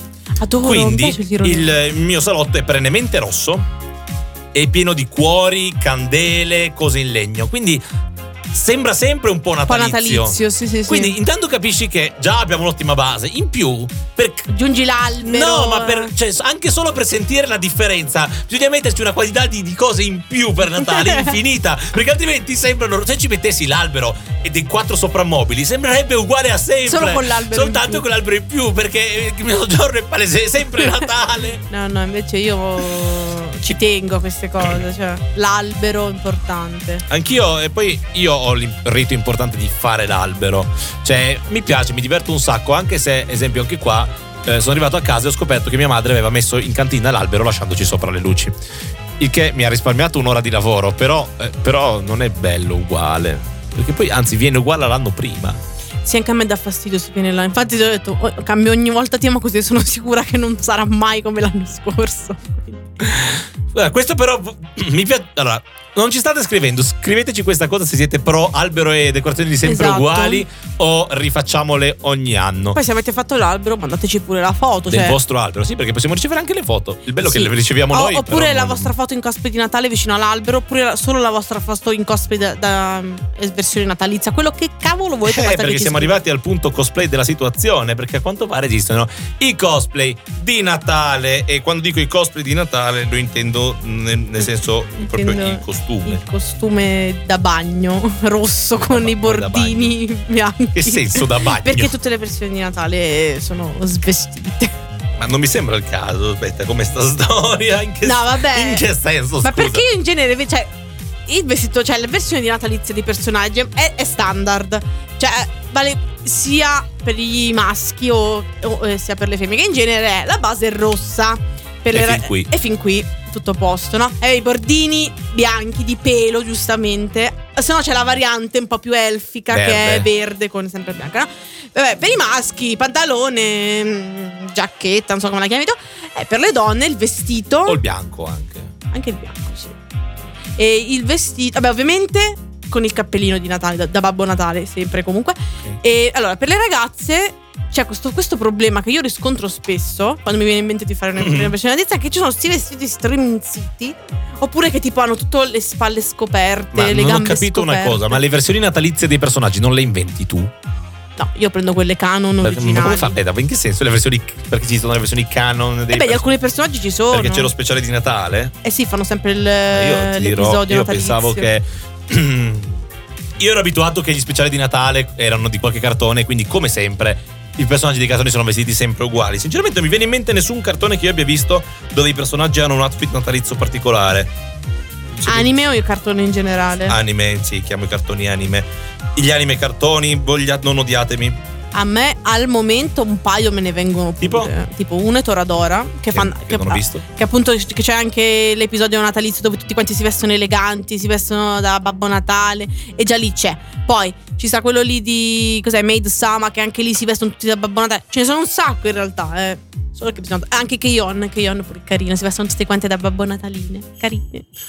Adoro, mi Quindi piace il tirone. il mio salotto è perennemente rosso e pieno di cuori, candele, cose in legno, quindi sembra sempre un po' Un po' natalizio, sì, sì, sì. Quindi intanto capisci che già abbiamo un'ottima base, in più per aggiungi l'albero. No, ma eh. per- cioè, anche solo per sentire la differenza, bisogna metterci una quantità di, di cose in più per Natale, infinita. Perché altrimenti sembrano. Se ci mettessi l'albero e dei quattro soprammobili, sembrerebbe uguale a sempre. Solo con l'albero in Soltanto più. con l'albero in più, perché eh, il mio giorno è palese, è sempre Natale. No, no, invece io ci tengo a queste cose, cioè l'albero è importante. Anch'io, e poi io ho il rito importante di fare l'albero. Cioè, mi piace, mi diverto un sacco, anche se, esempio, anche qua. eh, sono arrivato a casa e ho scoperto che mia madre aveva messo in cantina l'albero lasciandoci sopra le luci. Il che mi ha risparmiato un'ora di lavoro, però, eh, però non è bello uguale. Perché poi, anzi, viene uguale all'anno prima. Sì, anche a me dà fastidio se viene là. Infatti, ti ho detto, oh, cambio ogni volta tema così sono sicura che non sarà mai come l'anno scorso. Allora, questo però mi piace. Allora, non ci state scrivendo, scriveteci questa cosa se siete pro albero e decorazioni di sempre Esatto. uguali o rifacciamole ogni anno. Poi, se avete fatto l'albero, mandateci pure la foto. del cioè, vostro albero, sì, perché possiamo ricevere anche le foto. Il bello è Sì. che le riceviamo O- noi. Oppure però la non- vostra foto in cosplay di Natale vicino all'albero, oppure la- solo la vostra foto in cosplay da, da- eh, versione natalizia. Quello che cavolo Eh, volete perché fateci siamo scrivere. arrivati al punto cosplay della situazione, perché a quanto pare esistono i cosplay di Natale e quando dico i cosplay di Natale lo intendo nel, nel senso proprio Intendo il costume. Il costume da bagno rosso con Ma i come da bordini bianchi. Che senso da bagno? Perché tutte le versioni di Natale sono svestite. Ma non mi sembra il caso, aspetta, come sta storia? In che, No, vabbè. In che senso? Ma scusa? perché io in genere, cioè, il vestito, cioè, la versione di natalizia dei personaggi è, è standard. Cioè, vale sia per i maschi o, o, eh, sia per le femmine, che in genere è la base è rossa. Per E le ra- fin qui. E fin qui tutto a posto, no? E i bordini bianchi di pelo, giustamente. Se no c'è la variante un po' più elfica che è Verde. verde con sempre bianca, no? Vabbè, per i maschi, pantalone, mm, giacchetta, non so come la chiami tu. E per le donne il vestito O il bianco anche. anche il bianco, sì. E il vestito, vabbè, ovviamente con il cappellino di Natale, da, da Babbo Natale, sempre e comunque. E allora, per le ragazze c'è questo, questo problema che io riscontro spesso quando mi viene in mente di fare una, una versione natalizia, che ci sono questi vestiti strinziti, oppure che tipo hanno tutte le spalle scoperte, Ma le non ho gambe capito una scoperte. cosa, ma le versioni natalizie dei personaggi non le inventi tu? No, io prendo quelle canon Perché- Ma come originali. fa? Eh, in che senso le versioni? Perché ci sono le versioni canon dei E Eh beh, di perso- alcuni personaggi ci sono. Perché c'è lo speciale di Natale? Eh sì, fanno sempre il, io ti dirò, io l'episodio natalizio. pensavo che. io ero abituato che gli speciali di Natale erano di qualche cartone, quindi come sempre. I personaggi dei cartoni sono vestiti sempre uguali. Sinceramente, non mi viene in mente nessun cartone che io abbia visto dove i personaggi hanno un outfit natalizio particolare. Cioè, Anime o il cartone in Ah, generale? Anime, sì, chiamo i cartoni anime. Gli anime cartoni, voglia- non odiatemi. A me al momento un paio me ne vengono pure. Tipo? Tipo uno è Toradora, che, Che, fan- che non ho visto. che appunto che c'è anche l'episodio natalizio dove tutti quanti si vestono eleganti, si vestono da Babbo Natale e già lì c'è. Poi ci sta quello lì di cos'è Maid Sama che anche lì si vestono tutti da Babbo Natale. Ce ne sono un sacco in realtà, eh. Solo che bisogna anche Keyon, Keyon pure carino, si vestono tutte quante da Babbo Nataline, carine.